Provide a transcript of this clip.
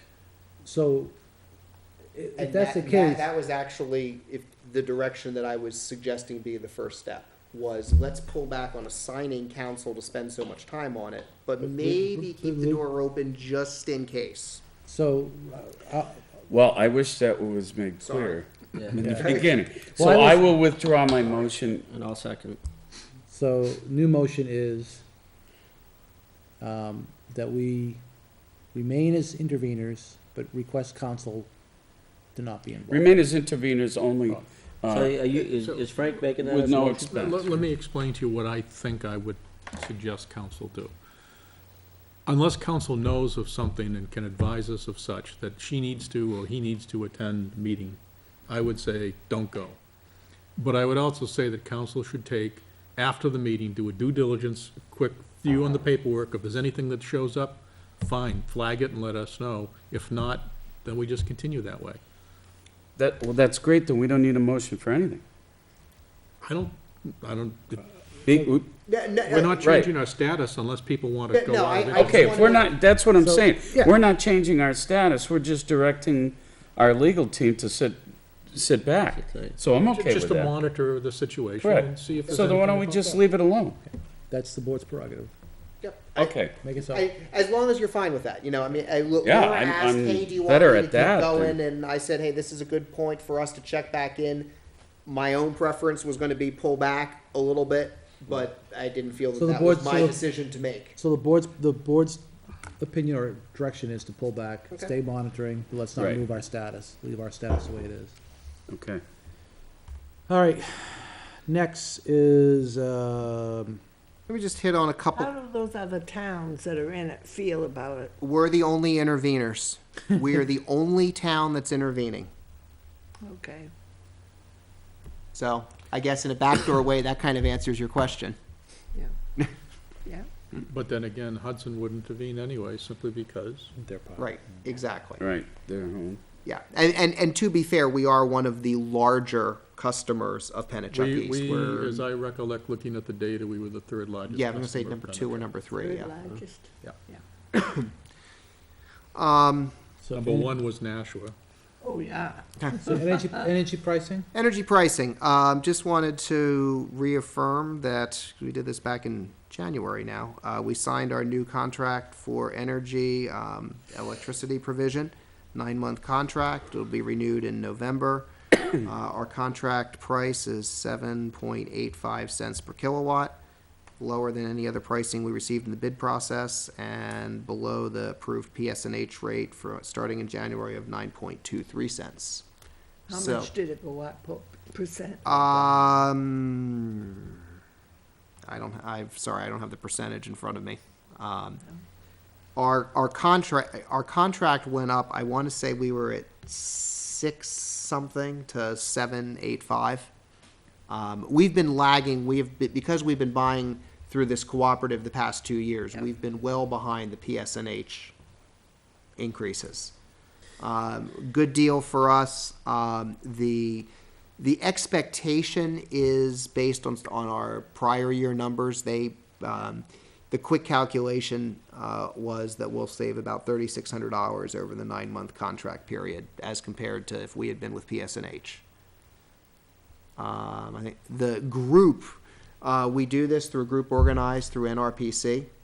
So, i- if And that's the that- that- case, That was actually, if, the direction that I was suggesting be the first step, was let's pull back on assigning council to spend so much time on it, but maybe keep the door open just in case. so, uh, uh, Well, I wish that was made Sorry. clear in the beginning. So Well, I I was- will withdraw my motion. And I'll second. so new motion is um, that we remain as interveners, but request council to not be involved. Remain as interveners only, Oh. So uh, are you, is, is Frank making that with as a no motion? Let, expense. let me explain to you what I think I would suggest council do. Unless council knows of something and can advise us of such, that she needs to or he needs to attend meeting, I would say, don't go. But I would also say that council should take, after the meeting, do a due diligence, quick view on the paperwork. If there's anything that shows up, fine, flag it and let us know. If not, then we just continue that way. That, well, that's great, then we don't need a motion for anything. I don't, I don't, Be- we're uh, not Right. changing our status unless people want to Yeah, go no, out. of I- I it. Okay, if we're not, that's what I'm So, saying. yeah. We're not changing our status, we're just directing our legal team to sit, sit back. So I'm okay Just with to that. monitor the situation and Correct. see if there's So then why don't we anything just about leave it alone? That's the board's prerogative. Yep. I- Okay. Make it so. I, as long as you're fine with that, you know, I mean, I, Laura Yeah, I'm- asked, I'm hey, do you want better me at to keep that going? than- And I said, hey, this is a good point for us to check back in. My own preference was gonna be pull back a little bit, but I didn't feel So that the that was board- my so- decision to make. So the board's, the board's opinion or direction is to pull back, Okay. stay monitoring, but let's not Right. move our status, leave our status the way it is. Okay. All right, next is, um, Let me just hit on a couple How do those other towns that are in it feel about it? We're the only interveners. we are the only town that's intervening. Okay. So I guess in a backdoor way, that kind of answers your question. Yeah. Yeah. it. But then again, Hudson would intervene anyway, simply because. Right, exactly. All right, they're home. Yeah. And, and, and to be fair, we are one of the larger customers of Pennachuck We, East. we, We're- as I recollect, looking at the data, we were the third largest. yeah, I'm going to say customer of number two or Benetton. number three. Third Yeah. Uh-huh. largest. Yeah. Yeah. so Number one was Nashua. Oh, yeah. So energy, energy pricing? Energy pricing. Um, just wanted to reaffirm that we did this back in January now. Uh, we signed our new contract for energy, um, electricity provision, nine month contract. It'll be renewed in November. Uh, our contract price is 7.85 cents per kilowatt, lower than any other pricing we received in the bid process and below the approved PSNH rate for starting in January of 9.23 cents. How So- much did it go up, po- percent? Mm. um, I don't. I'm sorry. I don't have the percentage in front of me. Um, our our contract our contract went up. I want to say we were at six something to seven eight five. Um, we've been lagging. We have been, because we've been buying through this cooperative the past two years. We've been well behind the PSNH increases. Um, good deal for us. Um, the the expectation is based on on our prior year numbers. They um, the quick calculation uh, was that we'll save about thirty six hundred dollars over the nine month contract period, as compared to if we had been with PSNH. Um, I think the group, uh, we do this through a group organized through NRPC.